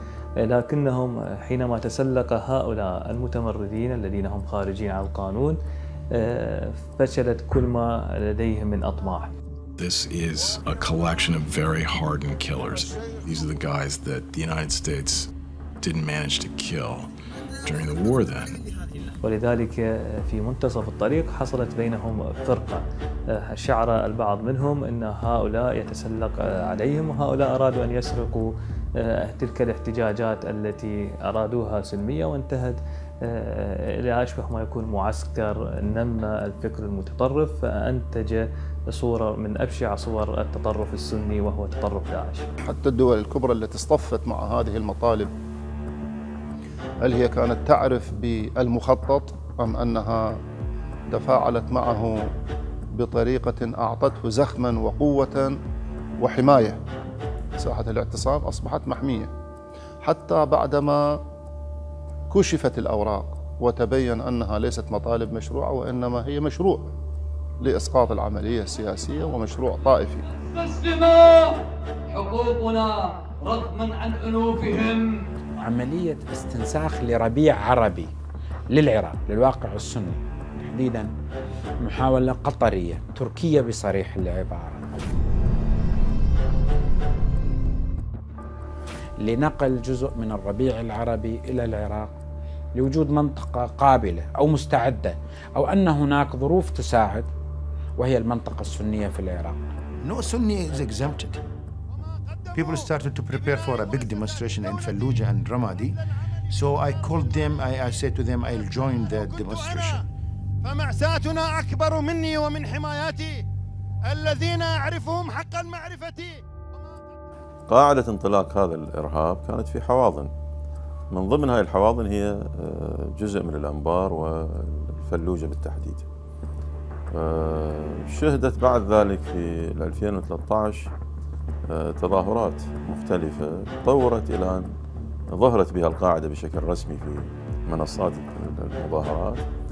لكنهم حينما تسلق هؤلاء المتمردين الذين هم خارجين عن القانون فشلت كل ما لديهم من أطماع This is a collection of very hardened killers. These are the guys that the United States didn't manage to kill during the war then. ولذلك في منتصف الطريق حصلت بينهم فرقة شعر البعض منهم أن هؤلاء يتسلق عليهم وهؤلاء أرادوا أن يسرقوا تلك الاحتجاجات التي أرادوها سلمية وانتهت إلى أشبه ما يكون معسكر نمى الفكر المتطرف فأنتج صورة من أبشع صور التطرف السني وهو تطرف داعش. حتى الدول الكبرى التي اصطفت مع هذه المطالب هل هي كانت تعرف بالمخطط أم أنها تفاعلت معه بطريقة أعطته زخما وقوة وحماية؟ ساحة الاعتصام أصبحت محمية. حتى بعدما كشفت الأوراق وتبين أنها ليست مطالب مشروعة وإنما هي مشروع لإسقاط العملية السياسية ومشروع طائفي. حقوقنا رغما عن أنوفهم. عملية استنساخ لربيع عربي للعراق للواقع السني تحديدا محاولة قطرية تركية بصريح العبارة. لنقل جزء من الربيع العربي إلى العراق لوجود منطقة قابلة أو مستعدة أو أن هناك ظروف تساعد وهي المنطقة السنية في العراق. No Sunni is exempted. people started to prepare for a big demonstration in Fallujah and Ramadi. So I called them, I, I said to them, I'll join the demonstration. فمأساتنا أكبر مني ومن حماياتي الذين أعرفهم حق المعرفة قاعدة انطلاق هذا الإرهاب كانت في حواضن من ضمن هاي الحواضن هي آه، جزء من الأنبار والفلوجة بالتحديد شهدت بعد ذلك في 2013 تظاهرات مختلفة تطورت إلى أن ظهرت بها القاعدة بشكل رسمي في منصات المظاهرات